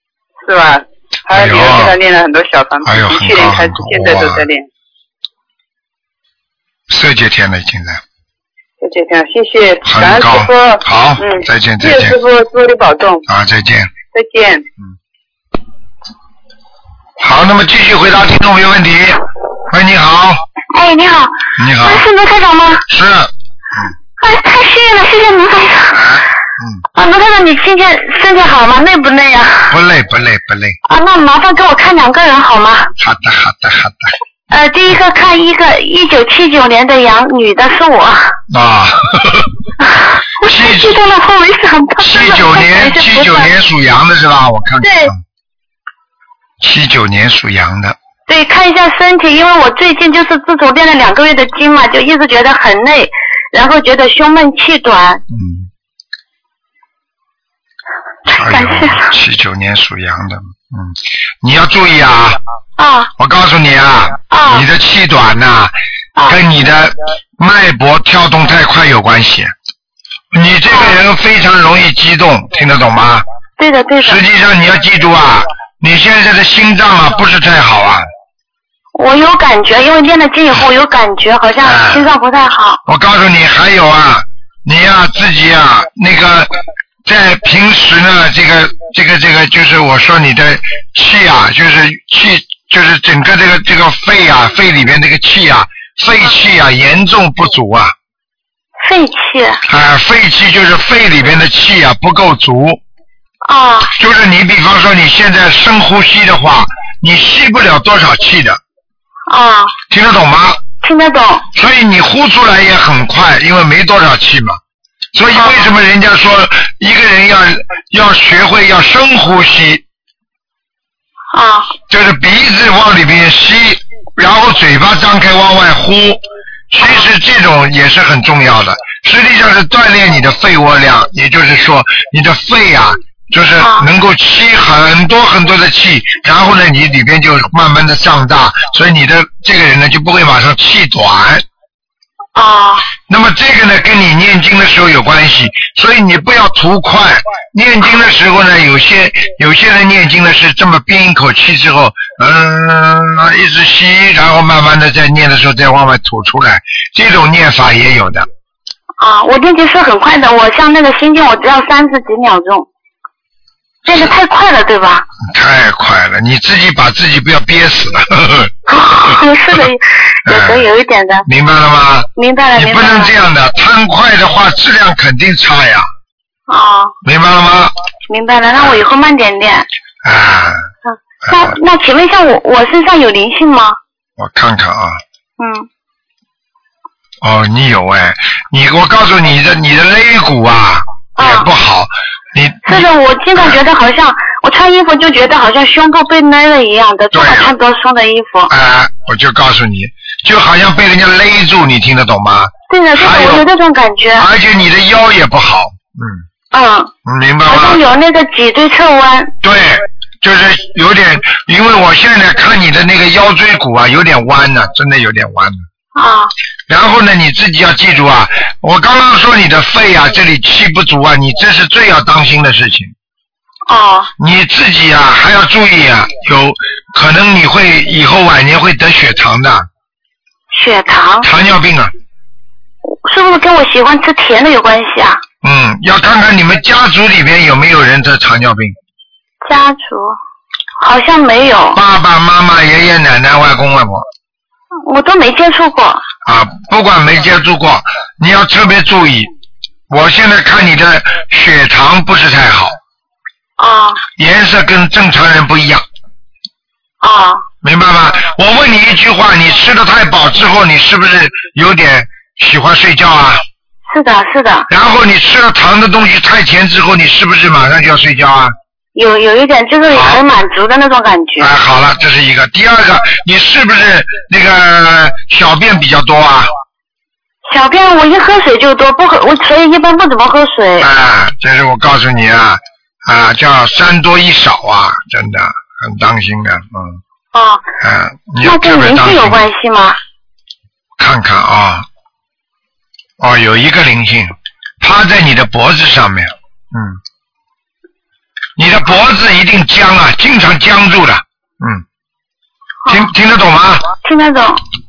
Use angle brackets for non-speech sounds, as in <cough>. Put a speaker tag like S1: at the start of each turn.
S1: 是吧？他
S2: 哎呦
S1: 女儿给他练了很多小房子，
S2: 哎呦
S1: 从
S2: 很
S1: 去
S2: 高
S1: 年开
S2: 很高，
S1: 始现在都
S2: 哇
S1: 在练。
S2: 色界天了已经在，
S1: 就这样，谢谢，
S2: 很
S1: 感恩师
S2: 高
S1: 傅。
S2: 好
S1: 嗯，
S2: 再见
S1: 谢
S2: 再
S1: 谢
S2: 见
S1: 师傅，师傅你保重，
S2: 啊，再见。
S1: 再见。
S2: 好，那么继续回答听众朋友问题。喂，你好，
S3: 哎，你好，
S2: 你好
S3: 哎，是卢台长吗？
S2: 是，
S3: 哎，太幸运了，谢谢卢台长。
S2: 嗯，
S3: 啊，卢台长，你今天身体好吗？累不累呀、啊？
S2: 不累不累不累，
S3: 那麻烦给我看两个人好吗？
S2: 好的好的好的，
S3: 呃，第一个看一个一九七九年的羊女的是
S2: <laughs>
S3: 我，
S2: 啊，
S3: 我
S2: 七
S3: 太 <laughs> 激动了，我没想到。
S2: 七九
S3: <laughs>
S2: 年，
S3: 真
S2: <laughs>
S3: 的
S2: 七九。年属羊的是吧？我看看
S3: 对
S2: 啊。七九年属羊的，
S3: 对，看一下身体，因为我最近就是自从练了两个月的筋嘛，就一直觉得很累，然后觉得胸闷气短。
S2: 嗯。
S3: 感谢
S2: 哎呦，七九年属羊的，嗯，你要注意啊！
S3: 啊
S2: 我告诉你啊，
S3: 啊
S2: 你的气短呐、
S3: 啊
S2: 跟你的脉搏跳动太快有关系。你这个人非常容易激动，听得懂吗？
S3: 对的对的
S2: 实，际上你要记住啊，你现在的心脏啊不是太好啊。
S3: 我有感觉，因为练了筋以后我有感觉，好像
S2: 哎
S3: 心脏不太好。
S2: 我告诉你，还有啊，你呀、自己啊，那个在平时呢，这个这个这个，就是我说你的气啊，就是气，就是整个这个这个肺啊，肺里面这个气啊，肺气啊严重不足啊，
S3: 肺气
S2: 啊，肺气就是肺里面的气啊不够足，
S3: 啊
S2: 就是你比方说你现在深呼吸的话，你吸不了多少气的，
S3: 啊，
S2: 听得懂吗？
S3: 听得懂
S2: 所以你呼出来也很快，因为没多少气嘛。所以为什么人家说一个人要要学会要深呼吸，
S3: 啊
S2: 就是鼻子往里边吸，然后嘴巴张开往外呼。其实这种也是很重要的，实际上是锻炼你的肺活量，也就是说你的肺啊，就是能够吸很多很多的气，然后呢，你里边就慢慢的胀大，所以你的这个人呢就不会马上气短。
S3: 啊
S2: 那么这个呢，跟你念经的时候有关系。所以你不要图快。念经的时候呢，有些有些人念经呢是这么憋一口气之后，嗯，一直吸，然后慢慢的在念的时候再往外吐出来，这种念法也有的。
S3: 啊，我念经是很快的，我像那个心经，我只要三十几秒钟，这个太快了，
S2: <laughs>
S3: 对吧？
S2: 太快了，你自己把自己不要憋死了。 <laughs> 呵呵
S3: 是的，有时候有一点的。
S2: 明白了吗？
S3: 明白了，
S2: 你
S3: 明
S2: 不
S3: 白
S2: 能
S3: 了。
S2: 这样的，贪快的话质量肯定差呀，
S3: 啊，
S2: 明白了吗？
S3: 明白了，那我以后慢点
S2: <laughs>
S3: 练。
S2: 啊，
S3: 那那请问一下我，我身上有灵性吗？
S2: 我看看啊，
S3: 嗯，
S2: 哦，你有哎，你我告诉你的，你的肋骨啊也不好，你
S3: 是的，我经常觉得好像我穿衣服就觉得好像胸部被勒了一样的，最好穿比较松的衣服。
S2: 啊，我就告诉你，就好像被人家勒住，你听得懂吗？
S3: 对的，对
S2: 还
S3: 的，
S2: 有
S3: 我有这种感觉。
S2: 而且你的腰也不好，
S3: 嗯，
S2: 嗯明白
S3: 好
S2: 吗
S3: 像？有那个脊椎侧弯。
S2: 对，就是有点，因为我现在看你的那个腰椎骨啊，有点弯呢、真的有点弯。
S3: 啊
S2: 然后呢，你自己要记住啊，我刚刚说你的肺啊，这里气不足啊，你这是最要当心的事情。
S3: 哦
S2: 你自己啊还要注意啊，有可能你会以后晚年会得血糖的，
S3: 血糖
S2: 糖尿病啊。
S3: 是不是跟我喜欢吃甜的有关系啊？
S2: 嗯，要看看你们家族里面有没有人得糖尿病，
S3: 家族好像没有，
S2: 爸爸妈妈、爷爷奶奶、外公外婆
S3: 我都没接触过。
S2: 啊，不管没接触过，你要特别注意。我现在看你的血糖不是太好，
S3: 哦
S2: 颜色跟正常人不一样。
S3: 哦，
S2: 明白吗？我问你一句话，你吃的太饱之后，你是不是有点喜欢睡觉啊？
S3: 是的，是的，
S2: 然后你吃了糖的东西太甜之后，你是不是马上就要睡觉啊？
S3: 有有一点就是很满足的那种感觉
S2: 哎，。好了，这是一个。第二个，你是不是那个小便比较多啊？
S3: 小便我一喝水就多，不喝我所以一般不怎么喝水。
S2: 啊，这是我告诉你啊，啊，叫三多一少啊，真的很当心的，嗯，
S3: 哦，
S2: 啊，你要
S3: 那
S2: 特
S3: 跟
S2: 别
S3: 灵
S2: 当
S3: 性
S2: 心。
S3: 有关系吗？
S2: 看看啊，哦，有一个灵性趴在你的脖子上面，嗯，你的脖子一定僵啊，经常僵住的，嗯，听听得懂吗？
S3: 听得懂？